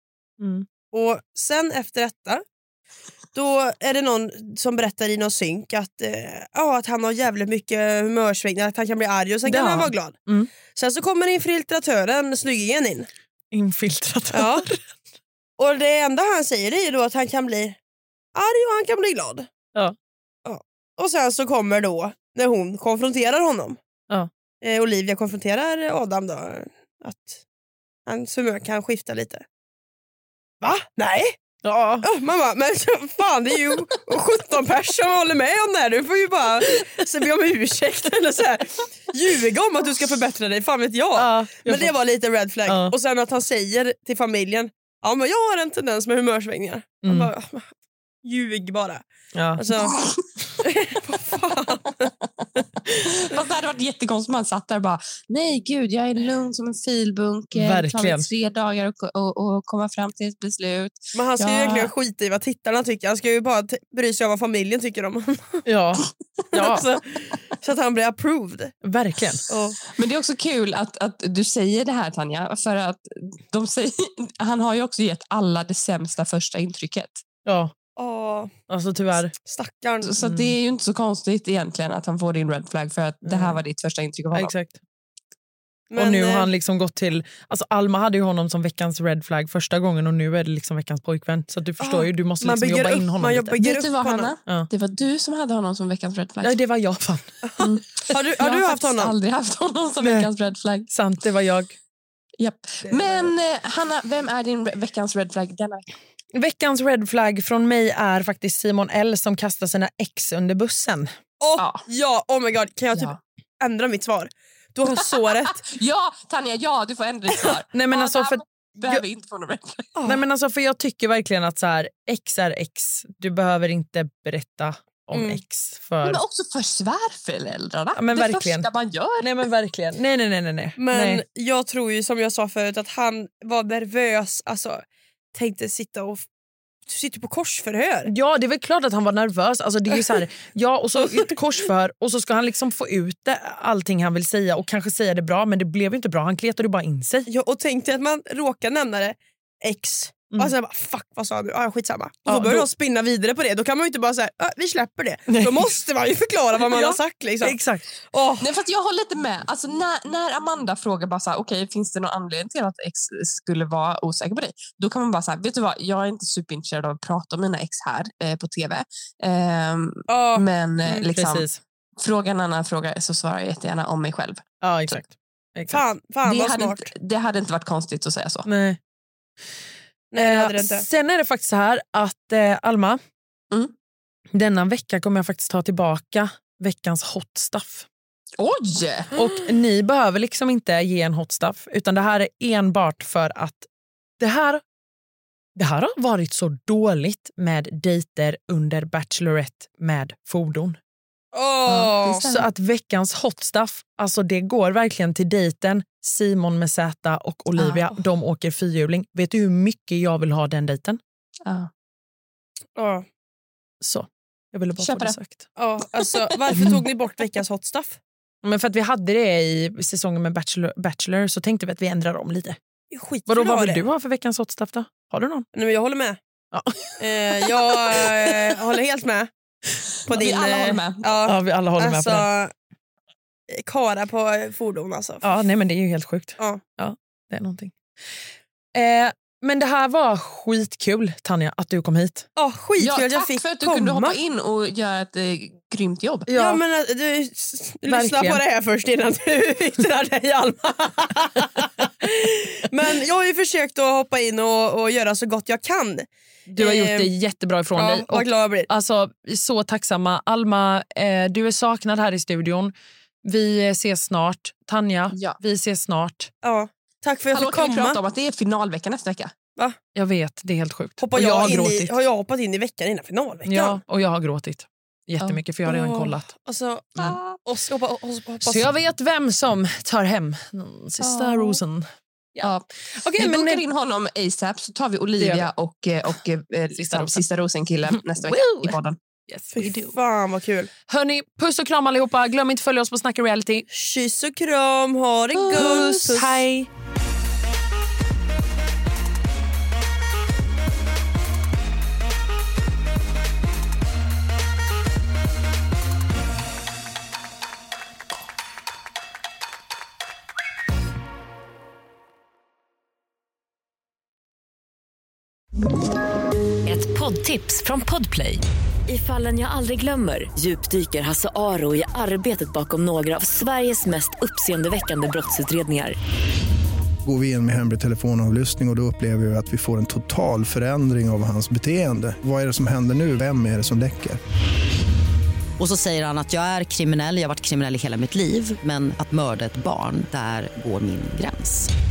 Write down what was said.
Mm. Och sen efter detta, då är det någon som berättar i någon synk att, eh, ja, att han har jävligt mycket humörsvängningar, att han kan bli arg och sen kan Ja. han vara glad. Mm. Sen så kommer infiltratören, snyggingen, in. Infiltrat. Ja. Och det enda han säger är ju då att han kan bli arg och han kan bli glad. Ja. Ja. Och sen så kommer då när hon konfronterar honom. Ja. Eh, Olivia konfronterar Adam då. Att hans humör kan skifta lite. Va? Nej! Ja. Ja, man bara, men fan det är ju 17 personer som håller med om det här. Du får ju bara så be om ursäkt eller så här. ljuga om att du ska förbättra dig. Fan vet jag. Ja, jag Men det fattar. var lite red flag. Ja. Och sen att han säger till familjen ja men jag har en tendens med humörsvängningar. Man Mm. Bara, "Ah, Ljug bara. Ja. Alltså, vad fan? Fast det hade varit jättekonstigt om man satt där och bara nej gud jag är lugn som en filbunke. Det tar Verkligen. mig tre dagar att ko- och, och komma fram till ett beslut. Men han ska ju Ja. egentligen skita i vad tittarna tycker. Han ska ju bara t- bry sig om vad familjen tycker om honom. Ja. ja, Alltså, så att han blir approved. verkligen. Och, Men det är också kul att, att du säger det här Tanja. För att de säger, han har ju också gett alla det sämsta första intrycket. Ja, åh, alltså tyvärr. stackarn. Så, så Mm. att det är ju inte så konstigt egentligen att han får din red flag för att det här Mm. var ditt första intryck av Ja, honom. exakt. Men, och nu har eh, han liksom gått till... Alltså Alma hade ju honom som veckans red flag första gången och nu är det liksom veckans pojkvän. Så att du förstår Ah, ju, du måste man liksom bygger jobba upp- in honom man lite. jobbar- bygger Vet du upp vad honom. Hanna? Ja. Det var du som hade honom som veckans red flag. Nej, det var jag fan. har du, Jag har du haft faktiskt honom? aldrig haft honom som Nej. veckans red flag. Sant, det var jag. Japp. Men eh, Hanna, vem är din re- veckans red flag denna vecka? Veckans red flag från mig är faktiskt Simon L som kastar sina ex under bussen. Åh, Ja. ja, oh my god. Kan jag typ Ja. ändra mitt svar? Du har så rätt. Ja, Tanja, ja, du får ändra ditt svar. Nej, men alltså, Adam för, behöver inte få någon rätt. Ah. nej, men alltså, för jag tycker verkligen att så här, X är X. Du behöver inte berätta om Mm. X. för... Men också för svärföräldrarna. Ja, men det verkligen. första man gör. Nej, men verkligen. Nej, nej, nej. nej, nej. Men nej. jag tror ju som jag sa förut att han var nervös. Alltså, tänkte sitta och... Du sitter på korsförhör. Ja, det är väl klart att han var nervös. Alltså, det är ju så här, ja, och så ett korsförhör och så ska han liksom få ut det, allting han vill säga och kanske säga det bra, men det blev ju inte bra. Han kletade ju bara in sig. Ja, och tänk dig att man råkar nämna det X. Mm. Och sen bara, fuck vad sa du? Ah, ja, skitsamma. Och Ja, så börjar då- de spinna vidare på det. Då kan man ju inte bara säga ah, vi släpper det. Då måste man ju förklara vad man Ja, har sagt. Liksom. Exakt. Åh, Nej, fast jag håller inte med. Alltså, när, när Amanda frågar bara så här, okej, finns det någon anledning till att ex skulle vara osäker på dig? Då kan man bara säga, vet du vad, jag är inte superintresserad av att prata om mina ex här eh, på tv. Ehm, ja. men eh, mm, liksom, Precis. fråga en annan fråga så svarar jag jättegärna om mig själv. Ja, exakt. exakt. Fan, fan det, vad hade smart. inte, det hade inte varit konstigt att säga så. Nej. Nej, det hade det Eh, inte. Sen är det faktiskt så här att eh, Alma, Mm. denna vecka kommer jag faktiskt ta tillbaka veckans hot stuff. Oj! Och ni behöver liksom inte ge en hot stuff, utan det här är enbart för att det här, det här har varit så dåligt med dejter under Bachelorette med fordon. Åh. det stämmer. Så att veckans hot stuff, alltså det går verkligen till dejten Simon med Z och Olivia. Ah. De åker fyrhjuling. Vet du hur mycket jag vill ha den dejten? Ja. Ja, Så. Jag ville bara få Köper det det. sagt. ja, alltså, varför tog ni bort veckans hot stuff? Men för att vi hade det i säsongen med Bachelor, Bachelor så tänkte vi att vi ändrar om lite. Skit Vadå, vad vill du ha för veckans hotstaff då? Har du någon? Nej, men jag håller med. Ja. Eh, jag eh, håller helt med. På Vi din, alla eh, håller med. Ja, vi alla håller alltså, eh, Kara på eh, fordon alltså. Ja, nej men det är ju helt sjukt. Ja. det är någonting. Eh, men det här var skitkul Tanja, att du kom hit. Ja, skitkul Ja, att jag tack fick för att du komma. kunde hoppa in och göra ett eh, grymt jobb. Ja. men eh, du, s- lyssna Verkligen. på det här först innan du yttrar dig Alma. men jag har ju försökt att hoppa in och, och göra så gott jag kan. Du har gjort Eh, det jättebra ifrån Ja, dig. Och, vad glad jag blir. alltså, vi är så tacksamma. Alma, eh, du är saknad här i studion. Vi eh, ses snart. Tanja, Ja. vi ses snart. Ja. Tack för att jag Hallå, fick kan vi prata komma. om att det är finalvecka nästa vecka? Jag vet, det är helt sjukt. Hoppar Och jag jag har in i, gråtit. har jag hoppat in i veckan innan finalveckan? Ja, och jag har gråtit jättemycket för jag har redan Åh. kollat. Alltså, Ah. och så hoppa- och så hoppas- Så jag vet vem som tar hem den sista Ja. rosen. Ja. Okej, vi men- bokar in honom ASAP så tar Det vi gör Olivia och, eh, och Sista eh, sista, rosen. sista rosen-killen nästa vecka i Woo! podden. Yes, Fy fan vad kul. Hörni, puss och kram allihopa. Glöm inte att följa oss på Snacka Reality. Kyss och kram, ha det gott. Puss. Hej! Ett poddtips från Podplay. I fallen jag aldrig glömmer djupdyker Hasse Aro i arbetet bakom några av Sveriges mest uppseendeväckande brottsutredningar. Går vi in med hemlig telefonavlyssning och, och då upplever vi att vi får en total förändring av hans beteende. Vad är det som händer nu? Vem är det som läcker? Och så säger han att jag är kriminell, jag har varit kriminell i hela mitt liv men att mörda ett barn, där går min gräns.